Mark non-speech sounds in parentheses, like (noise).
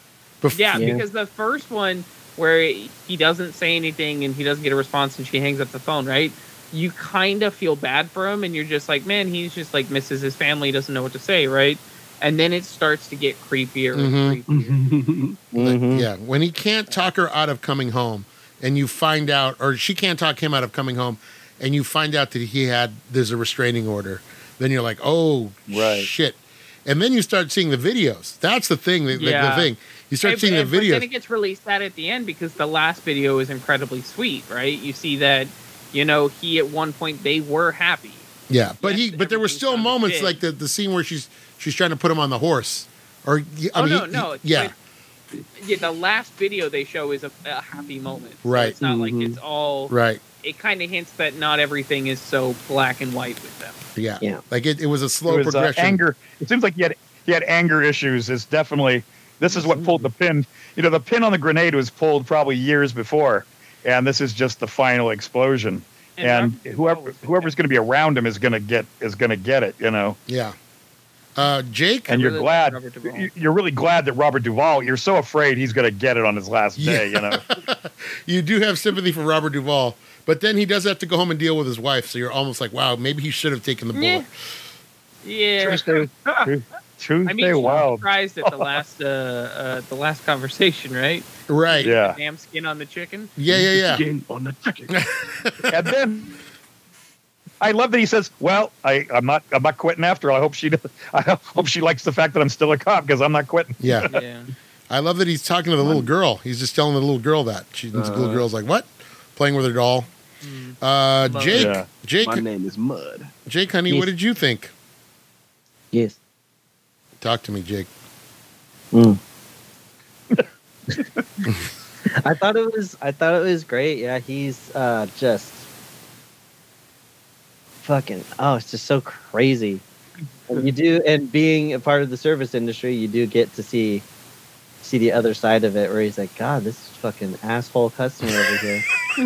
Bef- Yeah, Yeah. because the first one where he doesn't say anything and he doesn't get a response and she hangs up the phone, right? You kind of feel bad for him and you're just like, man, he's just like misses his family, doesn't know what to say, right? And then it starts to get creepier and Mhm. creepier. Like, Mhm. yeah. When he can't talk her out of coming home, and you find out, or she can't talk him out of coming home, and you find out that he had there's a restraining order, then you're like, "Oh Right. shit!" And then you start seeing the videos. That's the thing. The, the- Yeah. the thing you start And- seeing the and- but videos. Then it gets really sad at the end because the last video is incredibly sweet, right? You see that You know, he at one point they were happy. Yeah, but he Yes, but there were everything still sounded moments big. like the the scene where she's she's trying to put him on the horse, or I oh mean, no, he- no, he- it's yeah, like- yeah, the last video they show is a, a happy moment. So Right. Mm-hmm. it's not Mhm. like it's all. right, It kind of hints that not everything is so black and white with them. yeah, Yeah. Like it, it was a slow It was, uh, progression. anger. It seems like he had he had anger issues. It's definitely this is what Mm-hmm. pulled the pin. You know, the pin on the grenade was pulled probably years before, and this is just the final explosion. And, Robert whoever Powell's- whoever's going to be around him is going to get is going to get it. You know, Yeah, uh, Jake. and I you're really like glad Robert Duvall. you- you're really glad that Robert Duvall. You're so afraid he's going to get it on his last Yeah. day. (laughs) You know, you do have sympathy for Robert Duvall, but then he does have to go home and deal with his wife. So you're almost like, wow, maybe he should have taken the bullet. Yeah. Yeah. Tuesday, Tu- (laughs) Tuesday I mean, he was wild. (laughs) surprised at the last uh, uh, the last conversation, right? Right. Yeah. Yeah, Damn skin on (laughs) the chicken. (laughs) Yeah. Yeah. (laughs) Yeah. Skin on the chicken. and then I love that he says, "Well, I, I'm not, I'm not quitting after all. I hope she, does, I hope she likes the fact that I'm still a cop because I'm not quitting." Yeah. I love that he's talking to the little girl. He's just telling the little girl that. She, the little Uh. girl's like, what? Playing with her doll. Hmm. Uh, Love Jake. Yeah. Jake. My name is Mud. Jake, honey, Yes. what did you think? Yes. Talk to me, Jake. Mm. I thought it was I thought it was great. Yeah, he's uh just fucking oh, it's just so crazy. And you do and being a part of the service industry, you do get to see see the other side of it where he's like, God, this is fucking asshole customer over (laughs) here.